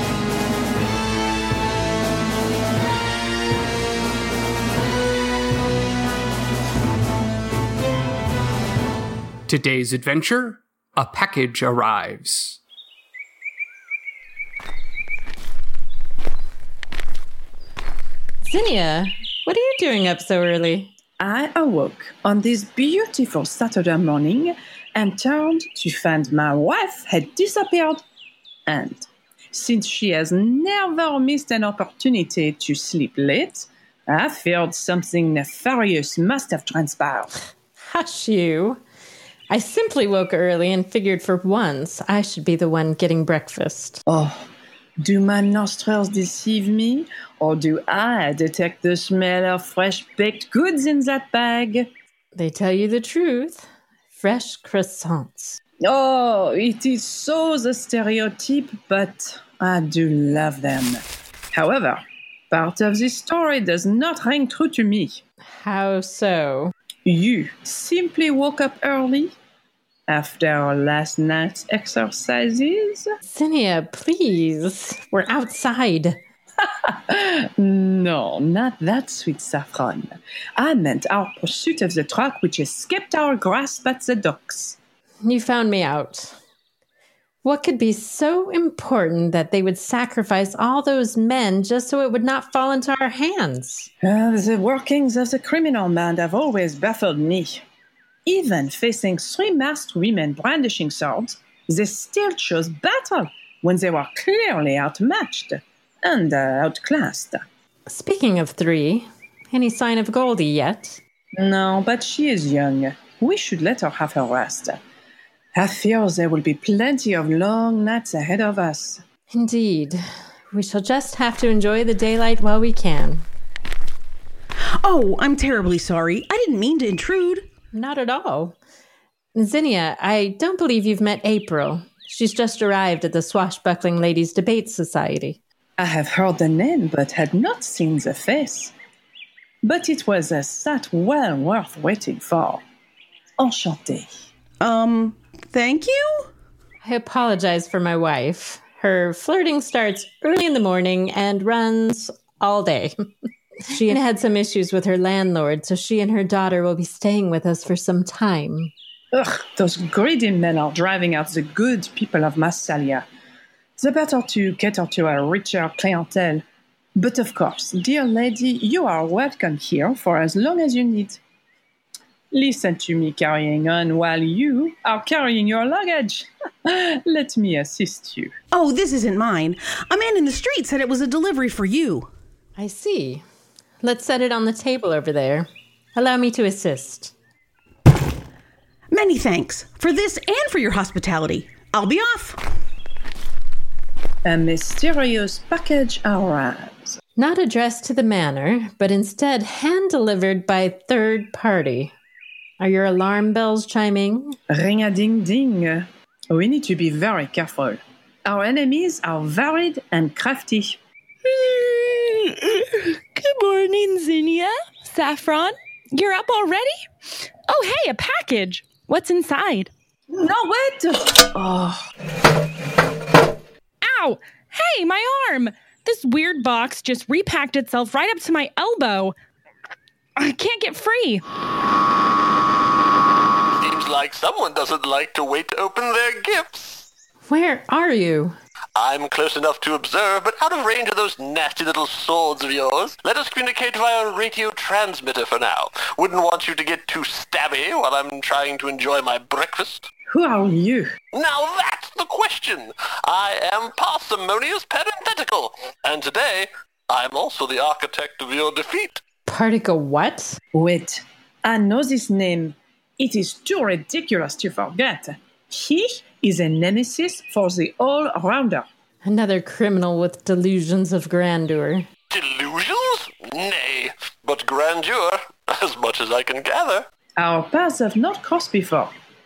Today's adventure a package arrives. Zinnia, what are you doing up so early? I awoke on this beautiful Saturday morning and turned to find my wife had disappeared. And since she has never missed an opportunity to sleep late, I feared something nefarious must have transpired. Hush you. I simply woke early and figured for once I should be the one getting breakfast. Oh, do my nostrils deceive me, or do I detect the smell of fresh baked goods in that bag? They tell you the truth fresh croissants. Oh, it is so the stereotype, but I do love them. However, part of this story does not ring true to me. How so? You simply woke up early after last night's exercises? Zinnia, please. We're outside. No, not that sweet saffron. I meant our pursuit of the truck which escaped our grasp at the docks. You found me out. What could be so important that they would sacrifice all those men just so it would not fall into our hands? Uh, the workings of the criminal mind have always baffled me. Even facing three masked women brandishing swords, they still chose battle when they were clearly outmatched and uh, outclassed. Speaking of three, any sign of Goldie yet? No, but she is young. We should let her have her rest. I fear there will be plenty of long nights ahead of us. Indeed. We shall just have to enjoy the daylight while we can. Oh, I'm terribly sorry. I didn't mean to intrude. Not at all. Zinnia, I don't believe you've met April. She's just arrived at the Swashbuckling Ladies Debate Society. I have heard the name, but had not seen the face. But it was a sight well worth waiting for. Enchanté. Um, thank you? I apologize for my wife. Her flirting starts early in the morning and runs all day. she had some issues with her landlord, so she and her daughter will be staying with us for some time. Ugh, those greedy men are driving out the good people of Massalia. The better to cater to a richer clientele. But of course, dear lady, you are welcome here for as long as you need. Listen to me carrying on while you are carrying your luggage. Let me assist you. Oh, this isn't mine. A man in the street said it was a delivery for you. I see. Let's set it on the table over there. Allow me to assist. Many thanks for this and for your hospitality. I'll be off. A mysterious package arrives. Not addressed to the manor, but instead hand delivered by third party. Are your alarm bells chiming? Ring a ding ding. We need to be very careful. Our enemies are varied and crafty. Good morning, Zinnia. Saffron, you're up already? Oh, hey, a package. What's inside? No, wait! Oh, Ow! Hey, my arm! This weird box just repacked itself right up to my elbow. I can't get free. Seems like someone doesn't like to wait to open their gifts. Where are you? I'm close enough to observe, but out of range of those nasty little swords of yours. Let us communicate via radio transmitter for now. Wouldn't want you to get too stabby while I'm trying to enjoy my breakfast. who are you? Now that's the question. I am parsimonious parenthetical, and today I'm also the architect of your defeat. Particle what? Wait, I know this name. It is too ridiculous to forget. He is a nemesis for the all rounder. Another criminal with delusions of grandeur. Delusions? Nay, but grandeur, as much as I can gather. Our paths have not crossed before.